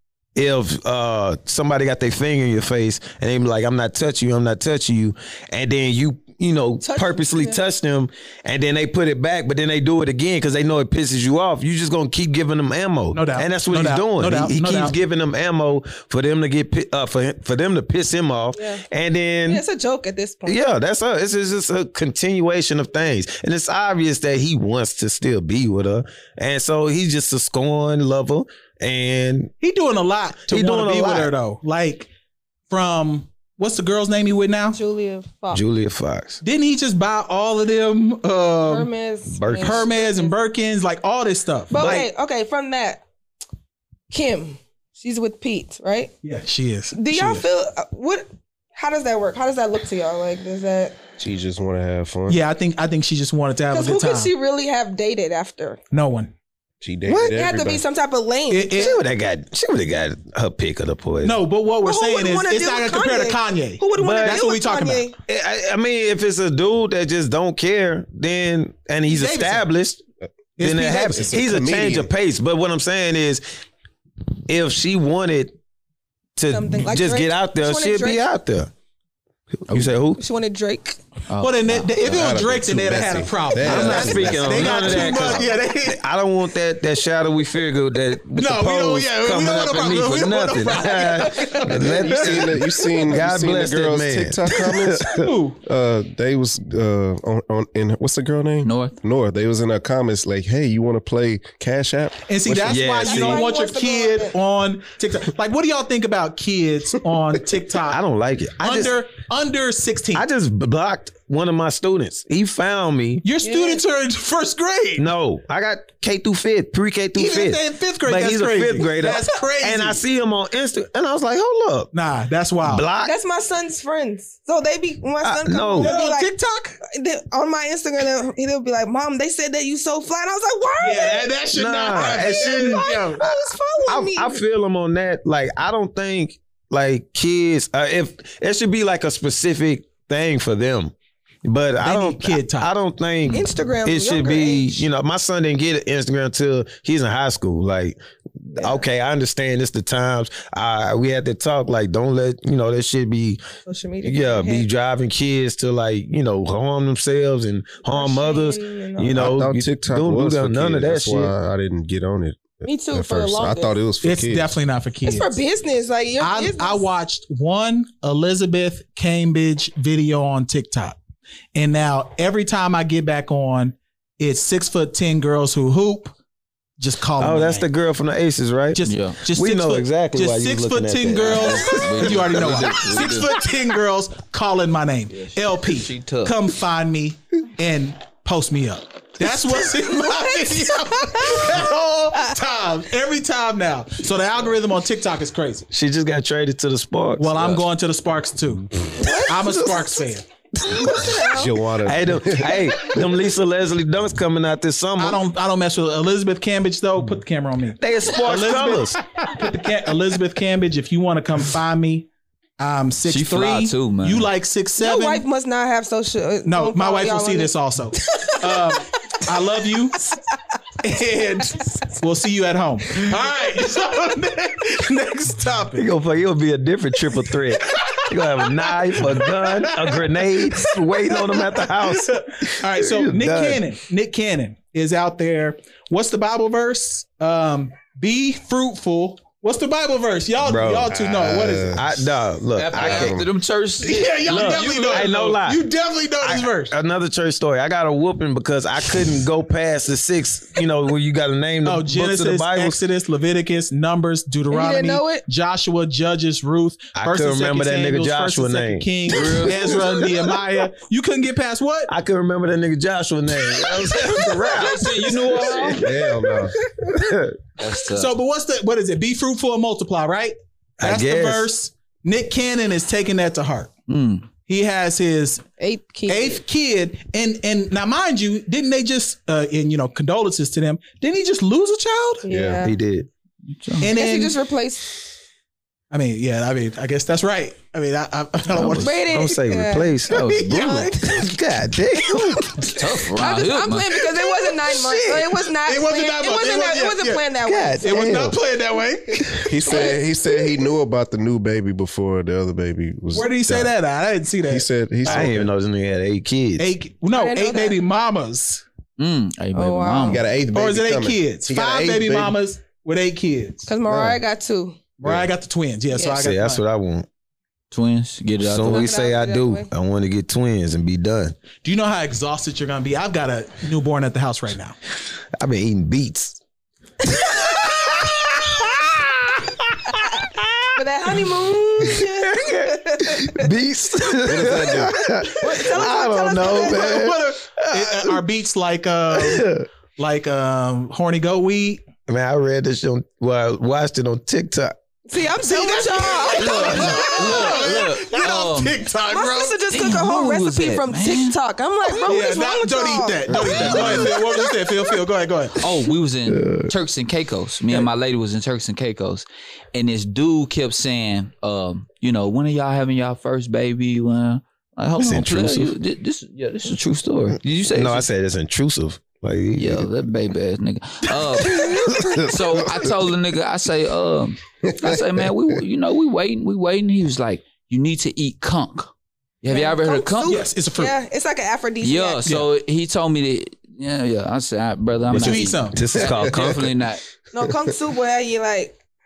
if uh somebody got their finger in your face and they be like i'm not touching you i'm not touching you and then you you know Touch- purposely yeah. touch them and then they put it back but then they do it again because they know it pisses you off you just gonna keep giving them ammo No doubt. and that's what No he's doubt. doing. No He- doubt. he No keeps doubt. giving them ammo for them to get pi- uh, for him- for them to piss him off, Yeah. and then. Yeah, Yeah. it's a joke at this point. that's a it's it's just a continuation of things, and it's obvious that he wants to still be with her, and so he's just a scorn lover, and He doing a lot to He want doing to a be with lot. her though. Like from what's the girl's name he with now? Julia Fox. Julia Fox. Didn't he just buy all of them um, Hermes. Birkin. Hermes and Birkins, like all this stuff? But Like- okay, okay, from that, Kim, she's with Pete, right? yeah, she is. Do She y'all is. feel uh, what? How does that work? How does that look to y'all? Like, does that? She just want to have fun. Yeah, I think I think she just wanted to have a Because who good time. could she really have dated after? no one. She dated It had to be everybody. some type of lame. It- it- She would have got she would have got her pick of the poison. no, but what we're Well, who saying wouldn't is wanna it's deal not gonna with compare to Kanye. who would want to but- deal That's what with we talking Kanye? about. I, I mean if it's a dude that just don't care, then and he's Davidson. established, It's then Pete it happens. Davidson. He's a comedian. change of pace. But what I'm saying is, if she wanted to Something like just Drake. get out there, She wanted she'd Drake. be out there. You say who? She wanted Drake. Well, then, that- if it That'd was be Drake, then too they'd have had a messy. problem. Yeah. I'm not that's- speaking on They none got of that. too 'cause much. Yeah, they, I don't want that that shadowy figure that with No, the we don't- pose yeah, we coming don't want up no at me problem. for We don't want no nothing. Let- You seen the, you seen, you God seen the bless that girls man. TikTok comments? Who? Uh, they was uh on, on in what's the girl name? North. North. They was in her comments like, "Hey, you want to play Cash App?" And see, that's Yeah, why you see. don't want your Nobody wants to go kid out there. on TikTok. Like, what do y'all think about kids on TikTok? I don't like it. I just, under under sixteen. I just blocked one of my students. He found me. your students are in first grade. No, I got K through fifth, pre K through Even if fifth. they're in fifth grade, but that's he's crazy. a fifth grader. That's crazy. And I see him on Insta, and I was like, hold up, Nah, that's wild. block. That's my son's friends. So they be when my Uh, son comes, no. they'll be on like TikTok? they- on my Instagram, they'll, they'll be like, "Mom, they said that you so fly." And I was like, "Why?" are that, that Nah, it shouldn't. they- yo. like, Who's following I, me? I feel them on that. Like I don't think like kids. Uh, if it should be like a specific thing for them, but I They don't. need kid time. I, I don't think Instagram. it should younger be. age. You know, my son didn't get Instagram till he's in high school. Like, okay, I understand it's the times. I we had to talk. Like, don't let you know that shit be. social media. Yeah, be Hate driving kids to like you know harm themselves and harm machine others. and all You know, I thought you TikTok don't do was that- for none kids. of that That's shit. why I didn't get on it that. Me too. at For the first. I longest. thought it was for It's kids. definitely not for kids. it's for business. Like your I, business. I watched one Elizabeth Cambridge video on TikTok. And now every time I get back on, it's six foot ten girls who hoop. Just call Oh, that's the girl from the Aces, right? just, Yeah. just We six know foot, exactly just why you six was foot ten looking at that. girls. We you already know do. why. We Six do. foot ten girls calling my name. she LP, tough. come find me and post me up. That's what's in my video at all time, every time now. So the algorithm on TikTok is crazy. She just got traded to the Sparks. Well, I'm going to the Sparks too. I'm a Sparks fan. Joanna. Hey, them, hey, them Lisa Leslie dunks coming out this summer. I don't I don't mess with Elizabeth Cambridge though. Put the camera on me. They in sports colors. Elizabeth, put the ca- Elizabeth Cambridge. If you want to come find me, I'm six She fly, three. too, man. You like six Your seven? wife must not have social. no, don't my follow wife will y'all see on this it. also. Um, I love you, and we'll see you at home. All right. So, next You topic. gonna fuck- It'll be a different triple threat. You gonna have a knife, a gun, a grenade waiting on them at the house. All right. So You're Nick done. Cannon, Nick Cannon is out there. What's the Bible verse? Um, be fruitful. What's the Bible verse? Y'all, Bro, Uh, y'all two know what is it? I no, look, After, I can't. after them church. Yeah, y'all Look, definitely you know. ain't no lie. You definitely know this I- verse. Another church story. I got a whooping because I couldn't go past the six. You know, where you got to name the oh, books of the Genesis, Bible. Exodus, Leviticus, Numbers, Deuteronomy, know it? Joshua, Judges, Ruth. I First couldn't and Second remember that Samuels, nigga First and Joshua Second name. Kings, Ezra, Nehemiah. You couldn't get past what? I couldn't remember that nigga Joshua's name. That was, that was a rap. you knew um, all. Hell no. That's tough. So, but what's the what is it? Be fruitful and multiply, right? I That's the guess. verse. Nick Cannon is taking that to heart. Mm. He has his Eighth kid. eighth kid, and and now mind you, didn't they just uh, and you know condolences to them? Didn't he just lose a child? Yeah. He did. And Guess then he just replaced. I mean, yeah, I mean, I guess that's right. I mean, I, I, I don't want was- to. Wait, it- Don't say yeah. replace. That was Yeah. brutal. God damn. It's tough around I'm, just, here, I'm man. playing because it wasn't nine months. Shit. It was not. It wasn't nine planned- It months. It wasn't, that- wasn't- it wasn't yeah. planned that way. God It was damn. not playing that way. He said he said he knew about the new baby before the other baby was. Where did he say done. that? at? I didn't see that. He said he I said didn't even know this nigga had eight kids. eight, no, I didn't know eight that. baby mamas, Mm, hey, baby wow. he mama. got an eighth baby. or is it eight coming. kids? He got an Five eighth baby, baby. mamas with eight kids. Because Mariah got two. Mariah got the twins. Yeah, so Yeah. I got. See, that's mine. what I want. Twins, get it out. Soon the- we way. say I do. I want to get twins and be done. Do you know how exhausted you're gonna be? I've got a newborn at the house right now. I've been eating beets. For that honeymoon. shit. Beets. tell us- I tell don't us know, what man. It- uh, are beats like uh, like um, horny goat weed? Man, I read this on. Well, I watched it on TikTok. See, I'm telling y'all. Look, look, look, um, TikTok, My sister just Damn, cooked a whole what was recipe that, from man? TikTok. I'm like, bro, what Yeah, is wrong not, with don't y'all? eat that. Don't eat that. Go ahead, Phil. What was that? Phil, Phil, go ahead, go ahead. Oh, we was in Turks and Caicos. Me and my lady was in Turks and Caicos, and this dude kept saying, um, you know, when are y'all having y'all first baby? When like, hold That's on, intrusive. Trilla, you- thi- this, yeah, this is a true story. Did you say? No, I this? said it's intrusive. Like, yeah, that baby ass nigga. Uh, so I told the nigga, I say, um, I say, man, we, you know, we waiting, we waiting. He was like, you need to eat conch. Have you all ever heard of Conch conch? Yes, it's a fruit. Oh. Yeah, it's like an aphrodisiac. Yeah, so he told me that. Yeah, yeah. I said, "All right, brother, I'm But not you eat eating." some. this is called comfort. Definitely not. No, kung fu where you like.